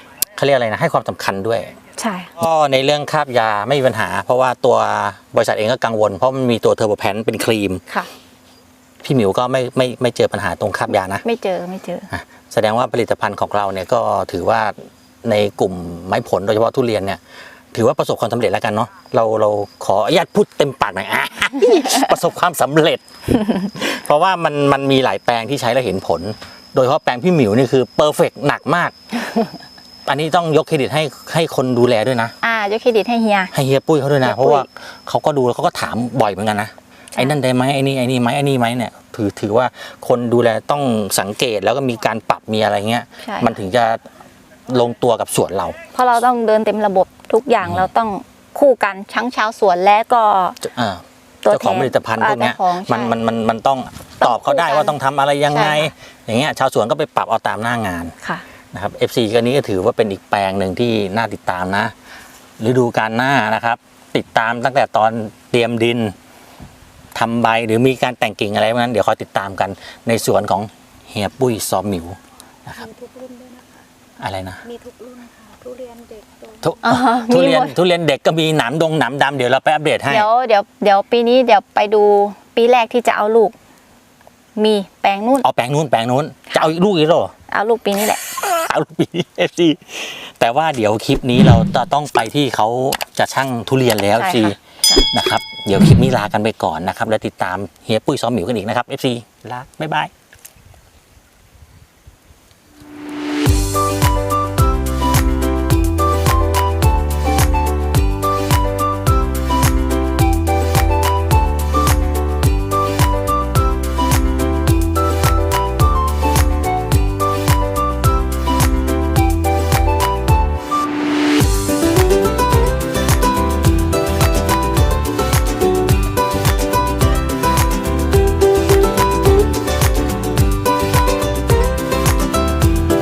เขาเรียกอะไรนะให้ความสำคัญด้วยใช่ก็ในเรื่องคราบยาไม่มีปัญหา เพราะว่าตัวบริษัทเองก็กังวล เพราะมันมีตัวเทอร์โบแพนเป็นครีมค่ะพี่หมิวก็ไม่ไม่ไม่เจอปัญหาตรงคราบยานะ ไม่เจอไม่เจออะแสดงว่าผลิตภัณฑ์ของเราเนี่ยก็ถือว่าในกลุ่มไม้ผลโดยเฉพาะทุเรียนเนี่ย ถือว่าประสบความสำเร็จแล้วกันเนาะเราเราขออนุญาตพูดเต็มปากหน่อยอะ ประสบความสำเร็จ เพราะว่ามันมันมีหลายแปลงที่ใช้แล้วเห็นผล โดยเฉพาะแปลงพี่หมิวนี่คือเพอร์เฟกหนักมาก อันนี้ต้องยกเครดิตให้ให้คนดูแลด้วยนะ อ่ายกเครดิตให้เฮีย ให้เฮียปุ้ยเขาด้วยนะ เฮียปุ้ย เพราะว่าเขาก็ดูแล้วเขาก็ถามบ่อยเหมือนกันนะใช่ไอ้นั่นได้ไหมไอ้นี่ไอ้นี่ไหมไอ้นี่ไหมเนี่ยถือถือว่าคนดูแลต้องสังเกตแล้วก็มีการปรับมีอะไรเงี้ย ใช่ มันถึงจะ ลงตัวกับสวนเรา เพราะเราต้องเดินเต็มระบบทุกอย่างเราต้องคู่กันทั้งชาวสวนและก็อ่าตัวเจ้าของแทนผลิตภัณฑ์พวกเนี้ยอ่าเจ้าของมันใช่มันมันมันต้องต้องตอบเขาได้คู่กันว่าต้องทำอะไรยังไงใช่ค่ะอย่างเงี้ยชาวสวนก็ไปปรับเอาตามหน้างานค่ะนะครับ FC ก็นี้ก็ถือว่าเป็นอีกแปลงหนึ่งที่น่าติดตามนะฤดูการหน้านะครับ ติดตามตั้งแต่ตอนเตรียมดินทำใบหรือมีการแต่งกิ่งอะไรพวกนั้นเดี๋ยวคอยติดตามกันในสวนของเฮียปุ้ยซอมหมิวนะครับ อะไรนะมีทุกรุ่นค่ะทุเรียนเด็กโตทุอ๋อทุเรียนมีหมด ทุเรียนเด็กก็มีหนามดงหนามดำเดี๋ยวเราไปอัปเดตให้ เดี๋ยวเดี๋ยวเดี๋ยวปีนี้เดี๋ยวไปดูปีแรกที่จะเอาลูก มีแปลงนู่นเอาแปลงนู้นแปลงนู้นจะเอาอีกลูกอีกเหรอ เอาลูกปีนี้แหละ เอาลูกปีเอฟซีแต่ว่าเดี๋ยวคลิปนี้เราจะต้องไปที่เขาจะช่างทุเรียนแล้วใช่ซีค่ะใช่นะครับ เดี๋ยวคลิปนี้ลากันไปก่อนนะครับ แล้วติดตามเฮียปุ้ยซ้อมหมิวกันอีกนะครับ FC ลาบ๊ายบาย